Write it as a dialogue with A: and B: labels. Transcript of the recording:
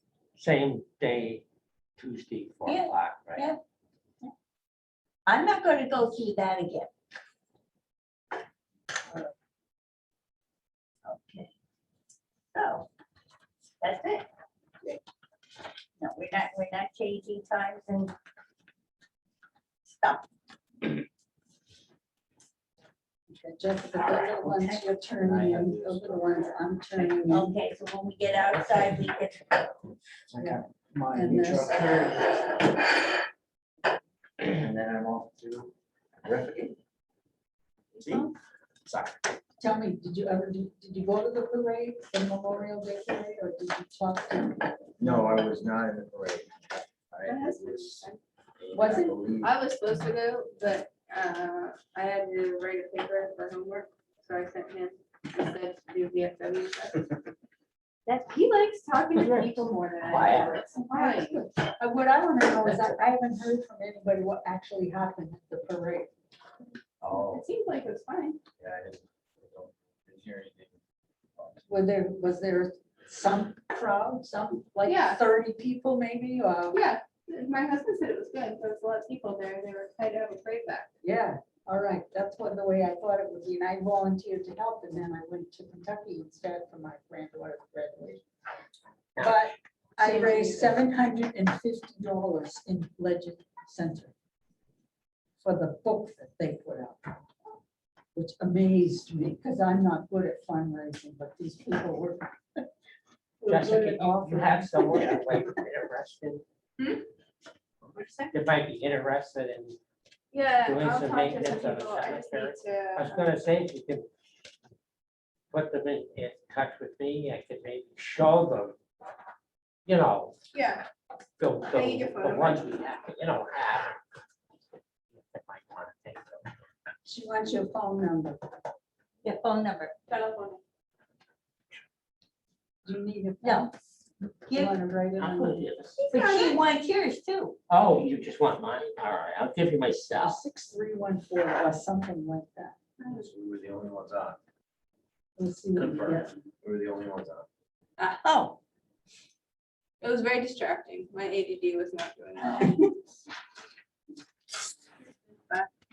A: same day, Tuesday, four
B: Yeah,
A: o'clock, right?
B: yeah. I'm not going to go through that again. Okay. So, that's it. No, we're not, we're not changing times and stuff.
C: Okay, Jessica, the little ones you're turning in, the little ones I'm turning in.
B: Okay, so when we get outside, we can,
D: I got my
C: And
D: neutral
C: this.
D: curve. And then I'm off to Riffigan. See? Sorry.
C: Tell me, did you ever, do? did you go to the parade, the Memorial Day parade, or did you talk to?
D: No, I was not in the parade. I was.
C: Was
D: I
C: it?
D: believe-
E: I was supposed to go, but uh, I had to write a paper for homework, so I sent him instead to do VFW stuff. That, he likes talking to people more than I do. It's fine.
C: Uh, What I want to know is, I I haven't heard from anybody what actually happened at the parade.
D: Oh,
E: It seems like it was fine.
D: yeah, I didn't I don't- didn't hear anything.
C: Were there, was there some crowd, some, like
E: Yeah.
C: thirty people maybe, or,
E: Oh, Yeah, my husband said it was good. There was a lot of people there. They were kind of afraid back.
C: yeah, all right, that's what the way I thought it would be, and I volunteered to help, and then I went to Kentucky instead for my granddaughter's graduation. But I raised seven hundred and fifty dollars in Legend Center for the book that they put out, which amazed me, because I'm not good at fundraising, but these people were. were good
A: Jessica,
C: at
A: you- you
C: offering.
A: have someone that might be interested,
E: What'd you say?
A: that might be interested in,
E: Yeah,
A: Doing
E: I'll
A: some
E: talk to
A: maintenance
E: some
A: of a
E: people. I just
A: cemetery.
E: need
A: I was
E: to. um,
A: gonna say, if you could put them in, in touch with me, I could maybe show them, you know,
E: Yeah,
A: the,
E: I need your
A: the, the
E: phone.
A: ones we have, you know, have. They might wanna take them.
C: She wants your phone number,
B: your phone number.
E: telephone.
C: Do you need it.
B: No.
C: You
B: Give-
C: want to write it
A: I'll
C: on?
A: put it
E: Um,
A: in.
B: But she wants yours too.
A: Oh, you just want mine? All right, I'll give you myself.
C: Six, three, one, four, or something like that.
D: We were the only ones on.
C: We'll see what we get.
D: Confirmed. We were the only ones on.
B: Oh,
E: It was very distracting. My ADD was not doing well.